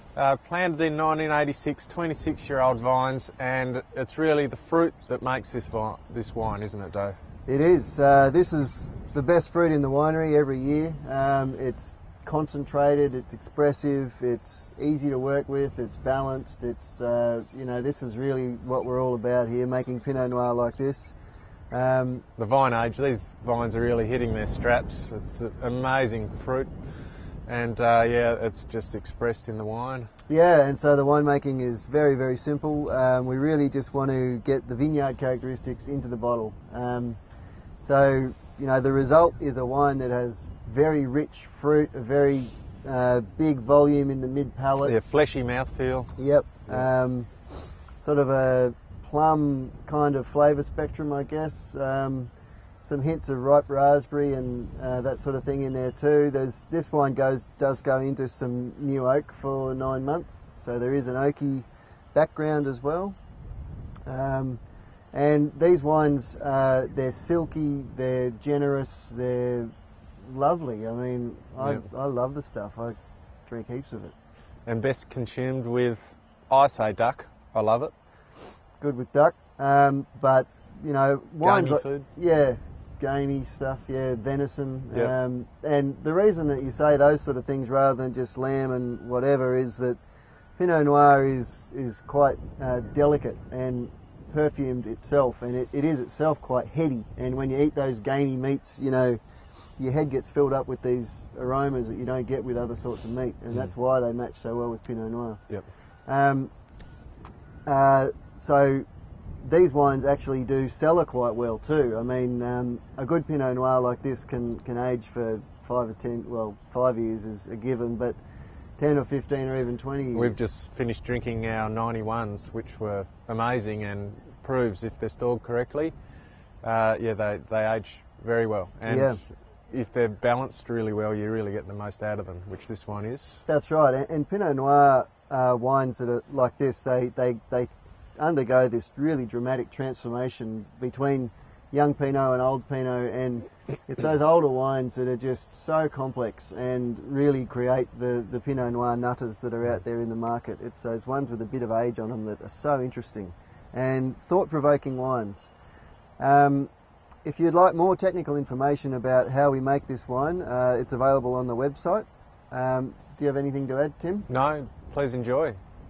uh, planted in 1986, 26 year old vines, and it's really the fruit that makes this, vi- this wine, isn't it, Dave? It is. Uh, this is the best fruit in the winery every year. Um, it's concentrated, it's expressive, it's easy to work with, it's balanced. It's uh, you know this is really what we're all about here, making Pinot Noir like this. Um, The vine age, these vines are really hitting their straps. It's amazing fruit, and uh, yeah, it's just expressed in the wine. yeah, and so the winemaking is very very simple. Um, we really just want to get the vineyard characteristics into the bottle. Um, so you know the result is a wine that has very rich fruit, a very uh, big volume in the mid palate. Yeah, fleshy mouthfeel. Yep. Um, sort of a plum kind of flavour spectrum, I guess. Um, some hints of ripe raspberry and uh, that sort of thing in there too. There's this wine goes does go into some new oak for nine months, so there is an oaky background as well. Um, and these wines, uh, they're silky, they're generous, they're lovely. I mean, I, Yep. I love the stuff. I drink heaps of it. and best consumed with, I say duck. I love it. Good with duck. Um, but you know, wines Gamey like food. yeah, gamey stuff. Yeah, venison. Yep. Um, and the reason that you say those sort of things rather than just lamb and whatever is that Pinot Noir is is quite uh, delicate and perfumed itself, and it, it is itself quite heady. And when you eat those gamey meats, you know. Your head gets filled up with these aromas that you don't get with other sorts of meat, and Mm. that's why they match so well with Pinot Noir. Yep. Um, uh, so these wines actually do cellar quite well too. I mean, um, a good Pinot Noir like this can, can age for five or ten, well, five years is a given, but 10 or 15 or even 20 years. We've just finished drinking our 91s, which were amazing and proves if they're stored correctly, uh, yeah, they, they age very well. And Yeah. if they're balanced really well, you really get the most out of them, which this one is. That's right. And, and Pinot Noir uh, wines that are like this, they, they, they undergo this really dramatic transformation between young Pinot and old Pinot. And it's those older wines that are just so complex and really create the, the Pinot Noir nutters that are out there in the market. It's those ones with a bit of age on them that are so interesting and thought provoking wines. Um, if you'd like more technical information about how we make this wine, uh, it's available on the website. Um, do you have anything to add, Tim? No, please enjoy.